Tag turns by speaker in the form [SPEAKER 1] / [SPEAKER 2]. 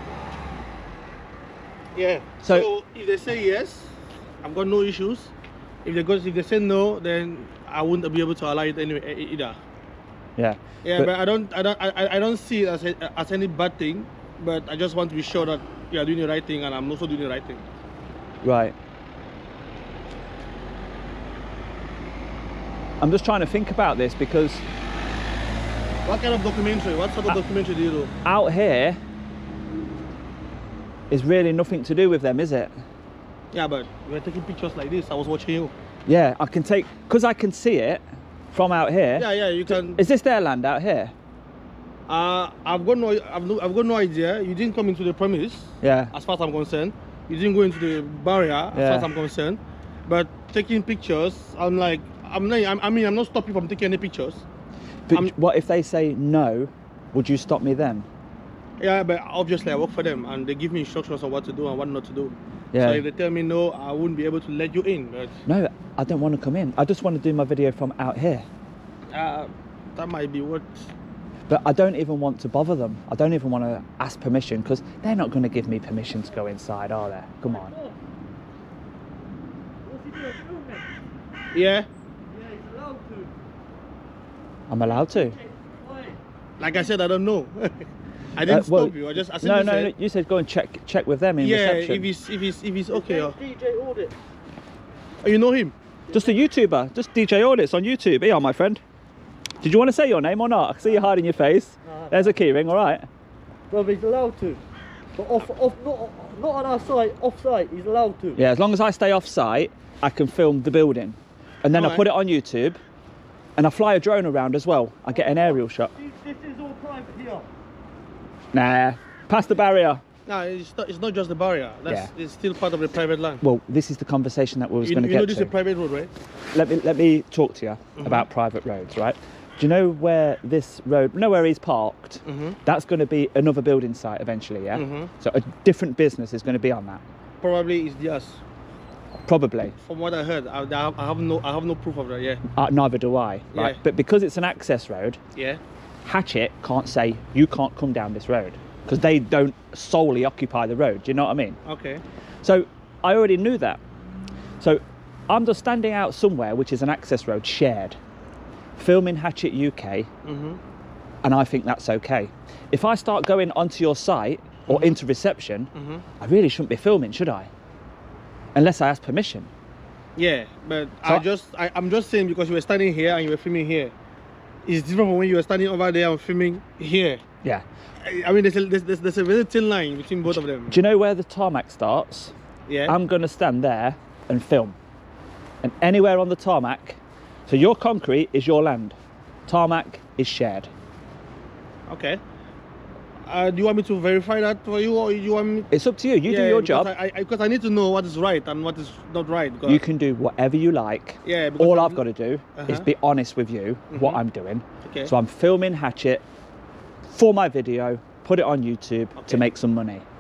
[SPEAKER 1] Yeah.
[SPEAKER 2] So-
[SPEAKER 1] So, if they say yes, I've got no issues. If they go, if they say no, then I wouldn't be able to allow it anyway either.
[SPEAKER 2] Yeah.
[SPEAKER 1] Yeah,
[SPEAKER 2] But-
[SPEAKER 1] but, I don't, I don't, I, I don't see it as, a, as any bad thing. But I just want to be sure that you are doing the right thing, and I'm also doing the right thing.
[SPEAKER 2] Right. I'm just trying to think about this because
[SPEAKER 1] What kind of documentary? What
[SPEAKER 2] Uh,
[SPEAKER 1] sort of documentary do you do?
[SPEAKER 2] out here is really nothing to do with them, is it?
[SPEAKER 1] Yeah, but we're taking pictures like this. I was watching you.
[SPEAKER 2] Yeah, I can take because I can see it from out here.
[SPEAKER 1] Yeah, yeah, you can.
[SPEAKER 2] Is this their land out here?
[SPEAKER 1] Uh, I've got no, I've no, I've got no idea. You didn't come into the premise,
[SPEAKER 2] Yeah.
[SPEAKER 1] as far as I'm concerned. You didn't go into the barrier, as
[SPEAKER 2] Yeah.
[SPEAKER 1] far as I'm concerned. But taking pictures, I'm like, I'm not. I'm, I mean, I'm not stopping from taking any pictures.
[SPEAKER 2] But
[SPEAKER 1] I'm-
[SPEAKER 2] what if they say no? Would you stop me then?
[SPEAKER 1] Yeah, but obviously I work for them, and they give me instructions on what to do and what not to do.
[SPEAKER 2] Yeah.
[SPEAKER 1] So if they tell me no, I wouldn't be able to let you in. But
[SPEAKER 2] No, I don't want to come in. I just want to do my video from out here.
[SPEAKER 1] uh, that might be what.
[SPEAKER 2] But I don't even want to bother them. I don't even want to ask permission because they're not going to give me permission to go inside, are they? Come on.
[SPEAKER 1] Yeah. Yeah, he's allowed to.
[SPEAKER 2] I'm allowed to.
[SPEAKER 1] Like I said, I don't know. I didn't
[SPEAKER 2] Uh, well,
[SPEAKER 1] stop you. I just I
[SPEAKER 2] No, no,
[SPEAKER 1] said,
[SPEAKER 2] no. You said go and check check with them in
[SPEAKER 1] yeah,
[SPEAKER 2] reception.
[SPEAKER 1] if he's if it's if it's okay.
[SPEAKER 3] DJ audit.
[SPEAKER 1] Oh, you know him?
[SPEAKER 2] Just a YouTuber, just DJ Audits on YouTube. Yeah, my friend. Did you want to say your name or not? I see you hiding your face. There's a keyring, all right.
[SPEAKER 3] Well, he's allowed to. But off, off, not, not on our site, off site, he's allowed to.
[SPEAKER 2] Yeah, as long as I stay off site, I can film the building. And then I
[SPEAKER 1] Alright.
[SPEAKER 2] put it on YouTube and I fly a drone around as well. I get an aerial shot.
[SPEAKER 3] This, this is all private here.
[SPEAKER 2] Nah, past the barrier.
[SPEAKER 1] No, it's not, it's not just the barrier. That's it's still part of the private land.
[SPEAKER 2] Well, this is the conversation that we was going to
[SPEAKER 1] you know
[SPEAKER 2] get
[SPEAKER 1] this
[SPEAKER 2] to.
[SPEAKER 1] is a private road, right?
[SPEAKER 2] let me let me talk to you
[SPEAKER 1] Mm-hmm.
[SPEAKER 2] about private roads, right? Do you know where this road? Know where he's parked?
[SPEAKER 1] Mm-hmm.
[SPEAKER 2] That's going to be another building site eventually, yeah.
[SPEAKER 1] Mhm.
[SPEAKER 2] So a different business is going to be on that,
[SPEAKER 1] Probably it's theirs.
[SPEAKER 2] probably.
[SPEAKER 1] From what I heard, I, I have no I have no proof of that. Yeah.
[SPEAKER 2] Uh, neither do I, right?
[SPEAKER 1] Yeah.
[SPEAKER 2] But because it's an access road,
[SPEAKER 1] Yeah.
[SPEAKER 2] Hachette can't say you can't come down this road because they don't solely occupy the road. Do you know what I mean?
[SPEAKER 1] Okay.
[SPEAKER 2] So I already knew that. So I'm just standing out somewhere which is an access road shared, filming Hachette UK,
[SPEAKER 1] Mm-hmm.
[SPEAKER 2] and I think that's okay. If I start going onto your site or into reception,
[SPEAKER 1] Mm-hmm.
[SPEAKER 2] I really shouldn't be filming, should I? Unless I ask permission.
[SPEAKER 1] Yeah, but
[SPEAKER 2] So-
[SPEAKER 1] I just I, I'm just saying because you were standing here and you were filming here. It's different from when you were standing over there and filming here.
[SPEAKER 2] Yeah.
[SPEAKER 1] I, mean, there's a, there's, there's, there's a very thin line between both of them.
[SPEAKER 2] Do you know where the tarmac starts?
[SPEAKER 1] Yeah.
[SPEAKER 2] I'm going to stand there and film. And anywhere on the tarmac, so your concrete is your land, tarmac is shared.
[SPEAKER 1] okay. Uh, do you want me to verify that for you, or you want me?
[SPEAKER 2] It's up to you. You do
[SPEAKER 1] Yeah,
[SPEAKER 2] your
[SPEAKER 1] because
[SPEAKER 2] job.
[SPEAKER 1] I, I, because I need to know what is right and what is not right.
[SPEAKER 2] You can do whatever you like.
[SPEAKER 1] Yeah. Because
[SPEAKER 2] All I've got to do is
[SPEAKER 1] Uh-huh.
[SPEAKER 2] be honest with you what
[SPEAKER 1] Mhm.
[SPEAKER 2] I'm doing.
[SPEAKER 1] Okay.
[SPEAKER 2] So I'm filming Hachette for my video, put it on YouTube
[SPEAKER 1] Okay.
[SPEAKER 2] to make some money.